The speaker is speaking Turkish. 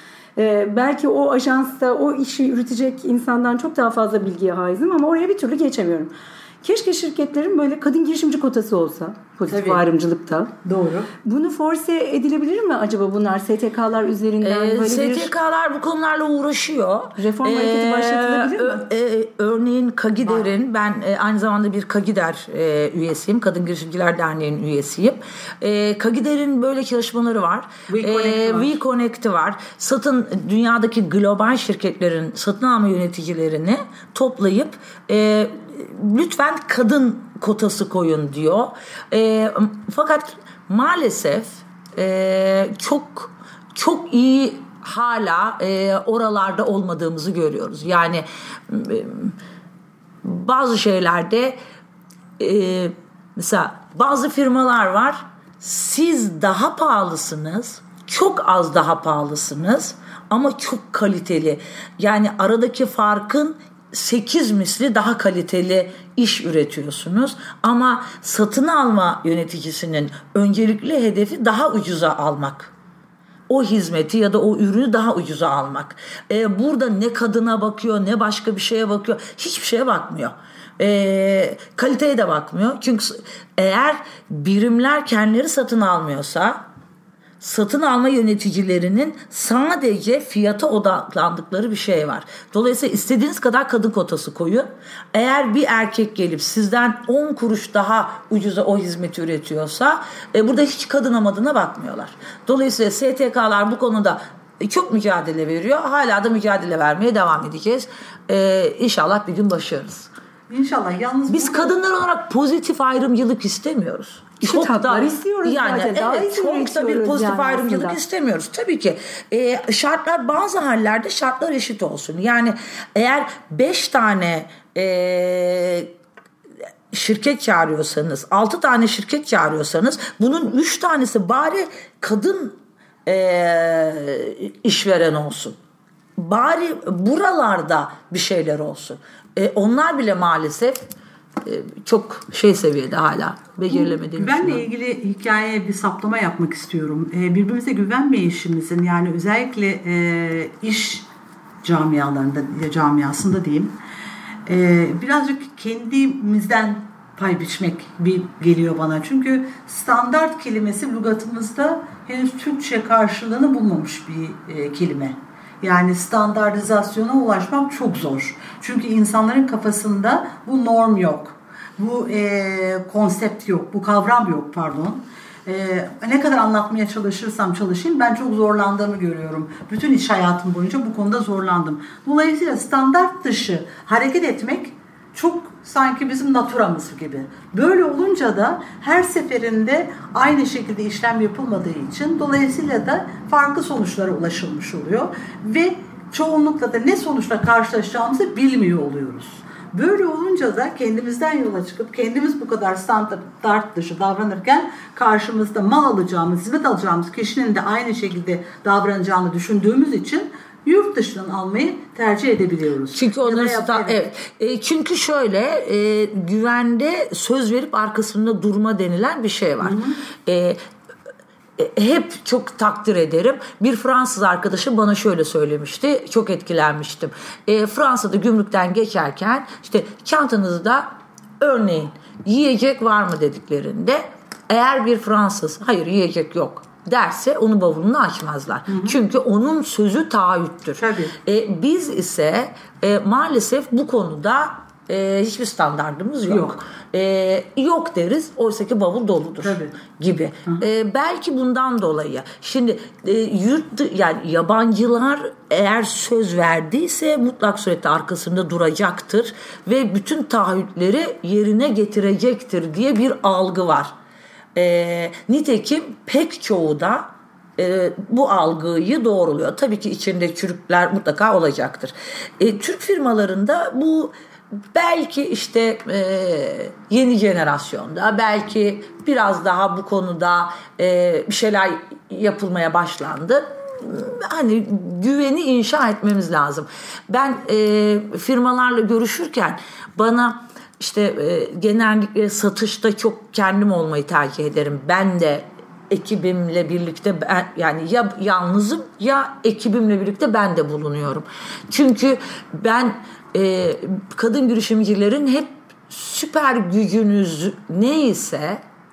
Ee, belki o ajansta o işi üretecek insandan çok daha fazla bilgiye haizim ama oraya bir türlü geçemiyorum. Keşke şirketlerin böyle kadın girişimci kotası olsa pozitif Tabii. ayrımcılıkta. Doğru. Bunu force edilebilir mi acaba bunlar STK'lar üzerinden? Ee, böyle STK'lar bir... bu konularla uğraşıyor. Reform ee, hareketi başlatılabilir mi? E, örneğin Kagider'in ben e, aynı zamanda bir Kagider e, üyesiyim. Kadın Girişimciler Derneği'nin üyesiyim. E, Kagider'in böyle çalışmaları var. WeConnect'i e, var. var. Satın dünyadaki global şirketlerin satın alma yöneticilerini toplayıp e, lütfen kadın kotası koyun diyor. E, fakat maalesef e, çok çok iyi hala e, oralarda olmadığımızı görüyoruz. Yani e, bazı şeylerde e, mesela bazı firmalar var siz daha pahalısınız çok az daha pahalısınız ama çok kaliteli yani aradaki farkın 8 misli daha kaliteli iş üretiyorsunuz ama satın alma yöneticisinin öncelikli hedefi daha ucuza almak o hizmeti ya da o ürünü daha ucuza almak. Ee, burada ne kadına bakıyor ne başka bir şeye bakıyor. Hiçbir şeye bakmıyor. Ee, kaliteye de bakmıyor. Çünkü eğer birimler kendileri satın almıyorsa satın alma yöneticilerinin sadece fiyata odaklandıkları bir şey var. Dolayısıyla istediğiniz kadar kadın kotası koyun. Eğer bir erkek gelip sizden 10 kuruş daha ucuza o hizmeti üretiyorsa e, burada hiç kadın amadına bakmıyorlar. Dolayısıyla STK'lar bu konuda çok mücadele veriyor. Hala da mücadele vermeye devam edeceğiz. Ee, inşallah bir gün başarırız. İnşallah. Yalnız Biz kadınlar olarak pozitif ayrımcılık istemiyoruz. Çok haklar istiyoruz yani zaten. Daha evet çok da bir pozitif yani ayrımcılık aslında. istemiyoruz. Tabii ki e, şartlar bazı hallerde şartlar eşit olsun. Yani eğer beş tane e, şirket çağırıyorsanız, altı tane şirket çağırıyorsanız bunun üç tanesi bari kadın e, işveren olsun. Bari buralarda bir şeyler olsun. E, onlar bile maalesef e, çok şey seviyede hala becerilemediğini Güvenle ilgili hikayeye bir saplama yapmak istiyorum. Ee, birbirimize güvenmeyişimizin yani özellikle e, iş camialarında ya camiasında diyeyim e, birazcık kendimizden pay biçmek bir geliyor bana. Çünkü standart kelimesi lügatımızda henüz Türkçe karşılığını bulmamış bir e, kelime. Yani standartizasyona ulaşmak çok zor. Çünkü insanların kafasında bu norm yok. Bu e, konsept yok, bu kavram yok pardon. E, ne kadar anlatmaya çalışırsam çalışayım ben çok zorlandığımı görüyorum. Bütün iş hayatım boyunca bu konuda zorlandım. Dolayısıyla standart dışı hareket etmek çok sanki bizim naturamız gibi. Böyle olunca da her seferinde aynı şekilde işlem yapılmadığı için dolayısıyla da farklı sonuçlara ulaşılmış oluyor ve çoğunlukla da ne sonuçla karşılaşacağımızı bilmiyor oluyoruz. Böyle olunca da kendimizden yola çıkıp kendimiz bu kadar standart dışı davranırken karşımızda mal alacağımız, hizmet alacağımız kişinin de aynı şekilde davranacağını düşündüğümüz için yurt dışından almayı tercih edebiliyoruz. Çünkü yap- sta- evet. E, çünkü şöyle e, güvende söz verip arkasında durma denilen bir şey var. E, e, hep çok takdir ederim. Bir Fransız arkadaşım bana şöyle söylemişti. Çok etkilenmiştim. E, Fransa'da gümrükten geçerken işte çantanızda örneğin yiyecek var mı dediklerinde eğer bir Fransız hayır yiyecek yok derse onu bavulunu açmazlar. Çünkü onun sözü taahhüttür. Tabii. E, biz ise e, maalesef bu konuda e, hiçbir standartımız yok. Yok. E, yok deriz oysa ki bavul doludur Tabii. gibi. E, belki bundan dolayı. Şimdi e, yurt yani yabancılar eğer söz verdiyse mutlak surette arkasında duracaktır ve bütün taahhütleri yerine getirecektir diye bir algı var. E, nitekim pek çoğu da e, bu algıyı doğruluyor. Tabii ki içinde çürükler mutlaka olacaktır. E, Türk firmalarında bu belki işte e, yeni jenerasyonda belki biraz daha bu konuda e, bir şeyler yapılmaya başlandı. Hani güveni inşa etmemiz lazım. Ben e, firmalarla görüşürken bana işte e, genellikle satışta çok kendim olmayı tercih ederim. Ben de ekibimle birlikte ben yani ya yalnızım ya ekibimle birlikte ben de bulunuyorum. Çünkü ben e, kadın girişimcilerin hep süper gücünüz neyse